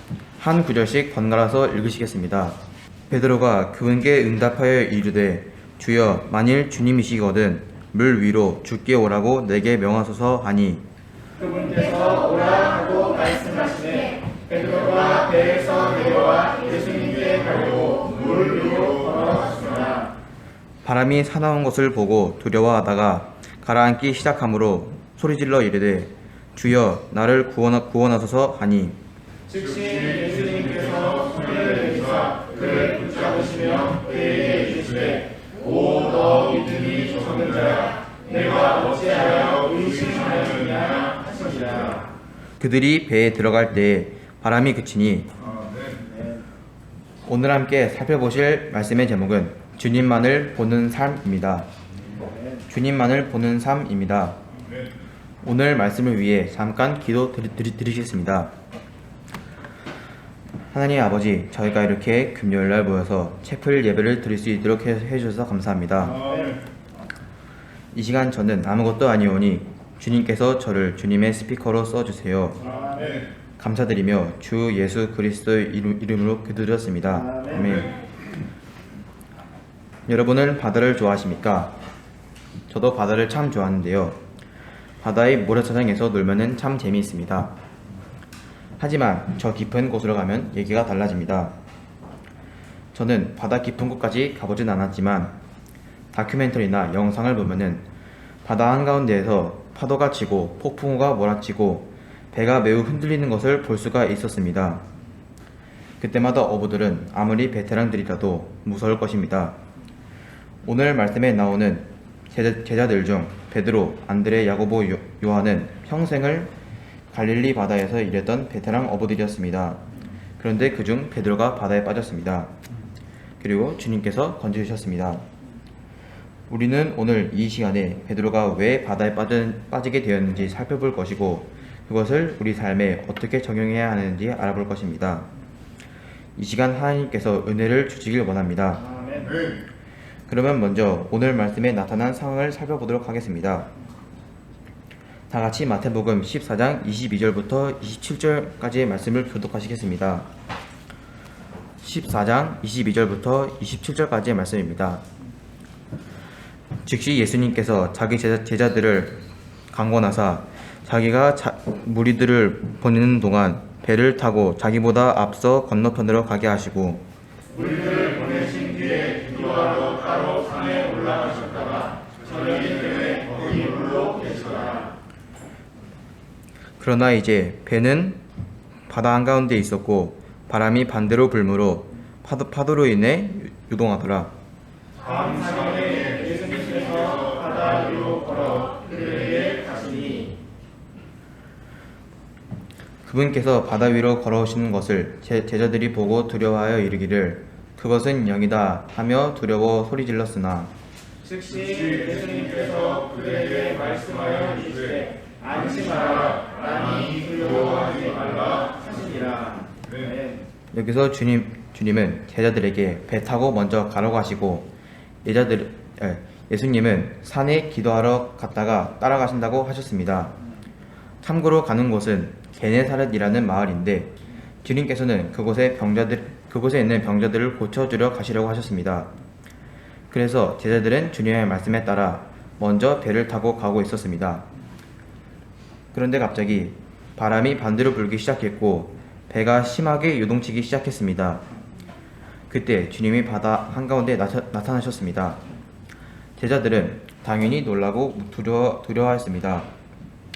한 구절씩 번갈아서 읽으시겠습니다. 베드로가 그분께 응답하여 이르되 주여 만일 주님이시거든 물 위로 죽게 오라고 내게 명하소서 하니 그분께서 오라 하고 말씀하시네 베드로가 배에서 내려와 예수님께 가려고 물 위로 걸어갔으나 바람이 사나운 것을 보고 두려워하다가 가라앉기 시작하므로 소리질러 이르되 주여 나를 구원하, 구원하소서 하니. 즉시 예수님께서 손을 내미사 그를 붙잡으시며 그에게 이르시되 오너 믿음이 적은 자야 내가 어찌하여 의심하였느냐 하시니라 그들이 배에 들어갈 때에 바람이 그치니 오늘 함께 살펴보실 말씀의 제목은 주님만을 보는 삶입니다. 주님만을 보는 삶입니다. 오늘 말씀을 위해 잠깐 기도 드리, 드리, 드리겠습니다. 하나님 아버지, 저희가 이렇게 금요일 날 모여서 채플 예배를 드릴 수 있도록 해, 해주셔서 감사합니다. 이 시간 저는 아무것도 아니오니 주님께서 저를 주님의 스피커로 써주세요. 감사드리며 주 예수 그리스도의 이름, 이름으로 기도드렸습니다. 아멘. 여러분은 바다를 좋아하십니까? 저도 바다를 참 좋아하는데요. 바다의 모래사장에서 놀면은 참 재미있습니다. 하지만 저 깊은 곳으로 가면 얘기가 달라집니다. 저는 바다 깊은 곳까지 가보진 않았지만 다큐멘터리나 영상을 보면은 바다 한가운데에서 파도가 치고 폭풍우가 몰아치고 배가 매우 흔들리는 것을 볼 수가 있었습니다. 그때마다 어부들은 아무리 베테랑들이라도 무서울 것입니다. 오늘 말씀에 나오는 제자, 제자 들 중 베드로, 안드레, 야고보, 요- 요한은 평생을 갈릴리 바다에서 일했던 베테랑 어부들이었습니다. 그런데 그중 베드로가 바다에 빠졌습니다. 그리고 주님께서 건져주셨습니다. 우리는 오늘 이 시간에 베드로가 왜 바다에 빠진, 빠지게 되었는지 살펴볼 것이고 그것을 우리 삶에 어떻게 적용해야 하는지 알아볼 것입니다. 이 시간 하나님께서 은혜를 주시길 원합니다. 아멘 그러면 먼저 오늘 말씀에 나타난 상황을 살펴보도록 하겠습니다. 다 같이 마태복음 14장 22절부터 27절까지의 말씀을 교독하시겠습니다. 14장 22절부터 27절까지의 말씀입니다. 즉시 예수님께서 자기 제자, 제자들을 강권하사 자기가 자, 무리들을 보내는 동안 배를 타고 자기보다 앞서 건너편으로 가게 하시고 뒤에 따로 산에 올라가셨다가 저녁이 되매 거기 물로 계시더라 그러나 이제 배는 바다 한가운데 있었고 바람이 반대로 불므로 파도, 파도로 인해 유동하더라. 다음 사경에 예수님께서 바다 위로 걸어 그들에게 가시니 그분께서 바다 위로 걸어오시는 것을 제, 제자들이 보고 두려워하여 이르기를 그것은 영이다 하며 두려워 소리 질렀으나 즉시 예수님께서 그들에게 말씀하여 이르시되 안심하라 나니 두려워하지 말라 하시니라 네. 여기서 주님 주님은 제자들에게 배 타고 먼저 가라고 하시고 예자들 에, 예수님은 산에 기도하러 갔다가 따라가신다고 하셨습니다. 참고로 가는 곳은 게네사렛이라는 마을인데 주님께서는 그곳에 병자들 그곳에 있는 병자들을 고쳐주려 가시려고 하셨습니다. 그래서 제자들은 주님의 말씀에 따라 먼저 배를 타고 가고 있었습니다. 그런데 갑자기 바람이 반대로 불기 시작했고 배가 심하게 요동치기 시작했습니다. 그때 주님이 바다 한가운데 나타, 나타나셨습니다. 제자들은 당연히 놀라고 두려워, 두려워하였습니다.